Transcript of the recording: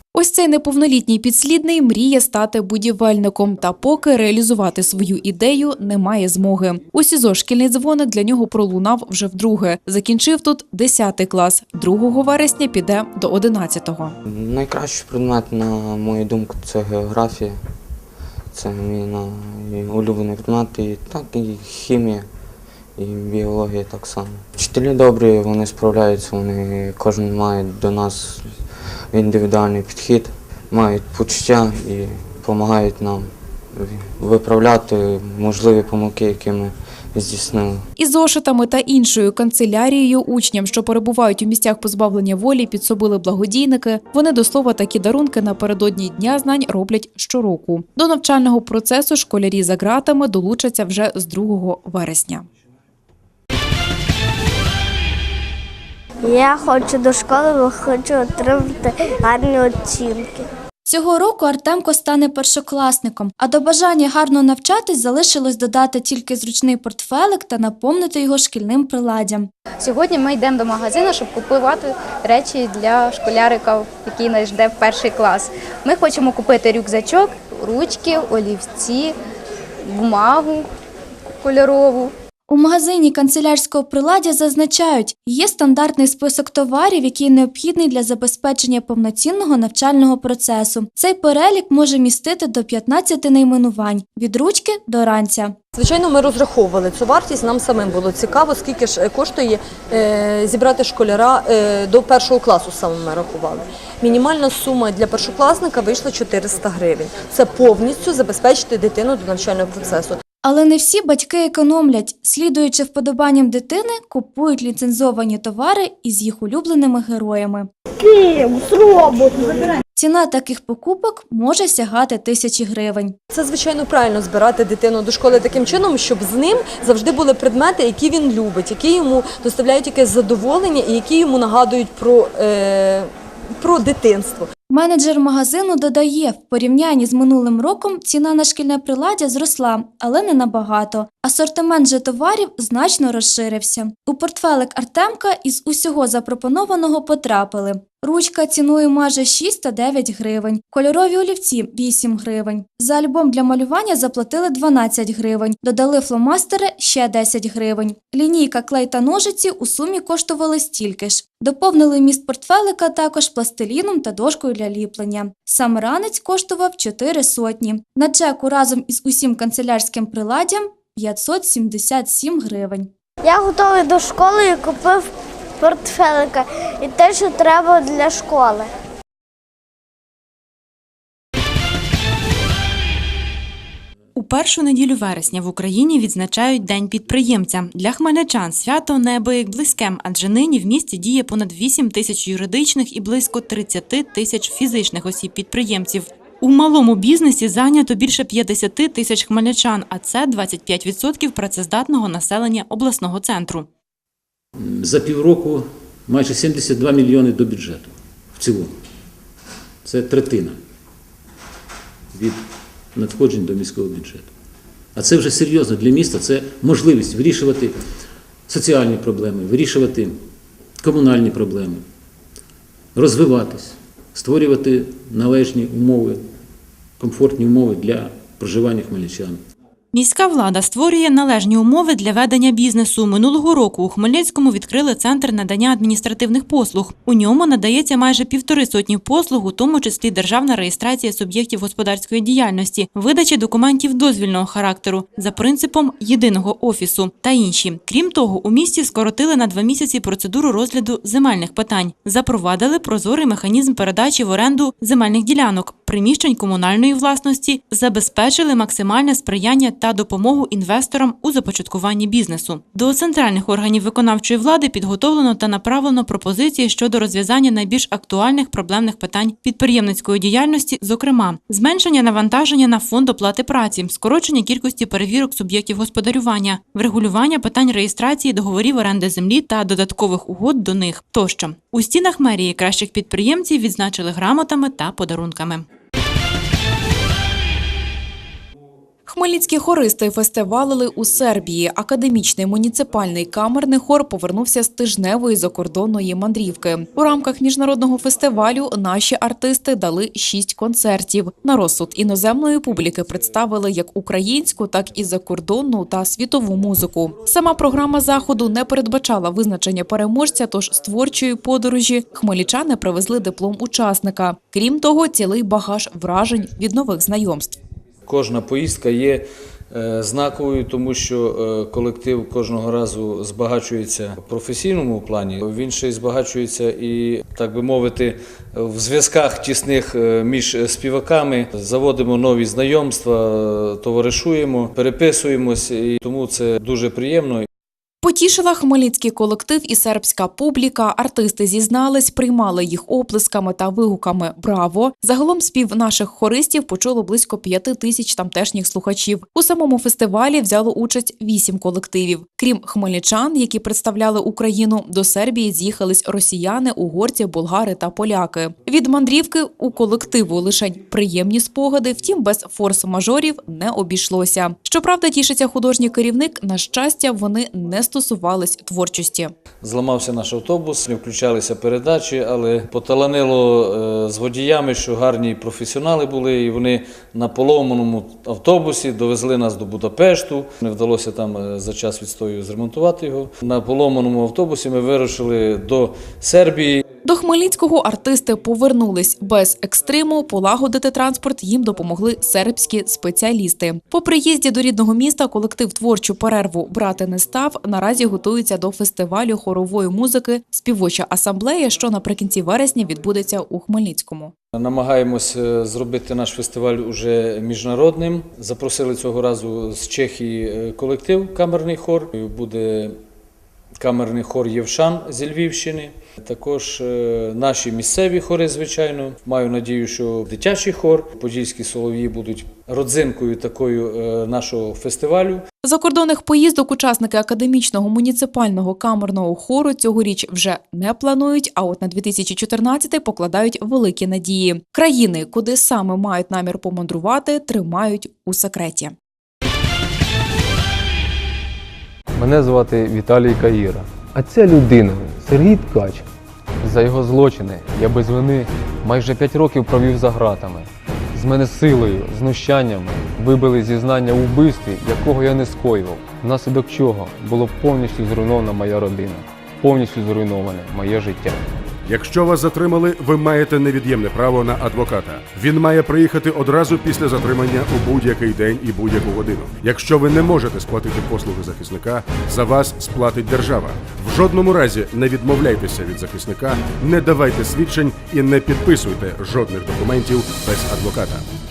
Ось цей неповнолітній підслідний мріє стати будівельником, та поки реалізувати свою ідею немає змоги. У СІЗО шкільний дзвоник для нього пролунав вже вдруге. Закінчив тут 10 клас. 2 вересня піде до 11-го. Найкращий предмет, на мою думку, це географія. Це мій на- улюблений предмет, і так і хімія. і біологія так само. Вчителі добрі, вони справляються, вони кожен має до нас індивідуальний підхід, мають почуття і допомагають нам виправляти можливі помилки, які ми здійснили. Із зошитами та іншою канцелярією учням, що перебувають у місцях позбавлення волі, підсобили благодійники. Вони до слова такі дарунки напередодні дня знань роблять щороку. До навчального процесу школярі за ґратами долучаться вже з 2 вересня. Я хочу до школи, бо хочу отримати гарні оцінки. Цього року Артемко стане першокласником, а до бажання гарно навчатись залишилось додати тільки зручний портфелик та наповнити його шкільним приладдям. Сьогодні ми йдемо до магазину, щоб купувати речі для школярика, який нас жде в перший клас. Ми хочемо купити рюкзачок, ручки, олівці, бумагу кольорову. У магазині канцелярського приладдя зазначають, є стандартний список товарів, який необхідний для забезпечення повноцінного навчального процесу. Цей перелік може містити до 15 найменувань від ручки до ранця. Звичайно, ми розраховували цю вартість. Нам самим було цікаво, скільки ж е, коштує е, зібрати школяра е, до першого класу. Саме ми рахували. Мінімальна сума для першокласника вийшла 400 гривень. Це повністю забезпечити дитину до навчального процесу. Але не всі батьки економлять, слідуючи вподобанням дитини, купують ліцензовані товари із їх улюбленими героями. Ким. Ціна таких покупок може сягати тисячі гривень. Це звичайно правильно збирати дитину до школи таким чином, щоб з ним завжди були предмети, які він любить, які йому доставляють якесь задоволення і які йому нагадують про, е, про дитинство. Менеджер магазину додає, в порівнянні з минулим роком ціна на шкільне приладдя зросла, але не набагато. Асортимент же товарів значно розширився. У портфелик Артемка із усього запропонованого потрапили. Ручка ціною майже 6 та 9 гривень, кольорові олівці 8 гривень. За альбом для малювання заплатили 12 гривень, додали фломастери ще 10 гривень. Лінійка клей та ножиці у сумі коштували стільки ж. Доповнили міст портфелика також пластиліном та дошкою для ліплення. Сам ранець коштував 4 сотні. На чеку разом із усім канцелярським приладдям 577 гривень. Я готовий до школи і купив портфелика і те, що треба для школи. У першу неділю вересня в Україні відзначають День підприємця. Для хмельничан свято неабияк близьке, адже нині в місті діє понад 8 тисяч юридичних і близько 30 тисяч фізичних осіб-підприємців. У малому бізнесі зайнято більше 50 тисяч хмельничан, а це 25% працездатного населення обласного центру. За півроку майже 72 мільйони до бюджету в цілому. Це третина від надходжень до міського бюджету. А це вже серйозно для міста, це можливість вирішувати соціальні проблеми, вирішувати комунальні проблеми, розвиватись, створювати належні умови, комфортні умови для проживання хмельничан. Міська влада створює належні умови для ведення бізнесу. Минулого року у Хмельницькому відкрили центр надання адміністративних послуг. У ньому надається майже півтори сотні послуг, у тому числі державна реєстрація суб'єктів господарської діяльності, видача документів дозвільного характеру за принципом єдиного офісу та інші. Крім того, у місті скоротили на два місяці процедуру розгляду земельних питань, запровадили прозорий механізм передачі в оренду земельних ділянок, приміщень комунальної власності, забезпечили максимальне сприяння та допомогу інвесторам у започаткуванні бізнесу. До центральних органів виконавчої влади підготовлено та направлено пропозиції щодо розв'язання найбільш актуальних проблемних питань підприємницької діяльності, зокрема, зменшення навантаження на фонд оплати праці, скорочення кількості перевірок суб'єктів господарювання, врегулювання питань реєстрації договорів оренди землі та додаткових угод до них тощо. У стінах мерії кращих підприємців відзначили грамотами та подарунками. Хмельницькі хористи фестивалили у Сербії. Академічний муніципальний камерний хор повернувся з тижневої закордонної мандрівки. У рамках міжнародного фестивалю наші артисти дали шість концертів. На розсуд іноземної публіки представили як українську, так і закордонну та світову музику. Сама програма заходу не передбачала визначення переможця, тож з творчої подорожі хмельничани привезли диплом учасника. Крім того, цілий багаж вражень від нових знайомств. Кожна поїздка є е, знаковою, тому що е, колектив кожного разу збагачується в професійному плані. Він ще й збагачується і, так би мовити, в зв'язках тісних е, між співаками. Заводимо нові знайомства, товаришуємо, переписуємось, і тому це дуже приємно. Потішила хмельницький колектив і сербська публіка. Артисти зізнались, приймали їх оплесками та вигуками Браво! Загалом спів наших хористів почуло близько п'яти тисяч тамтешніх слухачів. У самому фестивалі взяло участь вісім колективів. Крім хмельничан, які представляли Україну, до Сербії з'їхались росіяни, угорці, болгари та поляки. Від мандрівки у колективу лише приємні спогади, втім без форс-мажорів не обійшлося. Щоправда, тішиться художній керівник. На щастя, вони не стосувались творчості. Зламався наш автобус, не включалися передачі, але поталанило е, з водіями, що гарні професіонали були, і вони на поломаному автобусі довезли нас до Будапешту. Не вдалося там е, за час відстою зремонтувати його. На поломаному автобусі ми вирушили до Сербії. До Хмельницького артисти повернулись без екстриму. Полагодити транспорт їм допомогли сербські спеціалісти. По приїзді до рідного міста колектив творчу перерву брати не став. Наразі готується до фестивалю хорової музики Співоча асамблея, що наприкінці вересня відбудеться у Хмельницькому. Намагаємось е, зробити наш фестиваль уже міжнародним. Запросили цього разу з Чехії е, колектив камерний хор. Буде камерний хор Євшан зі Львівщини. Також е, наші місцеві хори, звичайно. Маю надію, що дитячий хор, подільські солов'ї будуть родзинкою такою е, нашого фестивалю. Закордонних поїздок учасники академічного муніципального камерного хору цьогоріч вже не планують. А от на 2014 покладають великі надії. Країни, куди саме мають намір помандрувати, тримають у секреті. Мене звати Віталій Каїра. А ця людина Сергій Ткач. За його злочини я без вини майже 5 років провів за ґратами. З мене силою, знущаннями вибили зізнання у вбивстві, якого я не скоював, внаслідок чого було повністю зруйнована моя родина, повністю зруйноване моє життя. Якщо вас затримали, ви маєте невід'ємне право на адвоката. Він має приїхати одразу після затримання у будь-який день і будь-яку годину. Якщо ви не можете сплатити послуги захисника, за вас сплатить держава. В жодному разі не відмовляйтеся від захисника, не давайте свідчень і не підписуйте жодних документів без адвоката.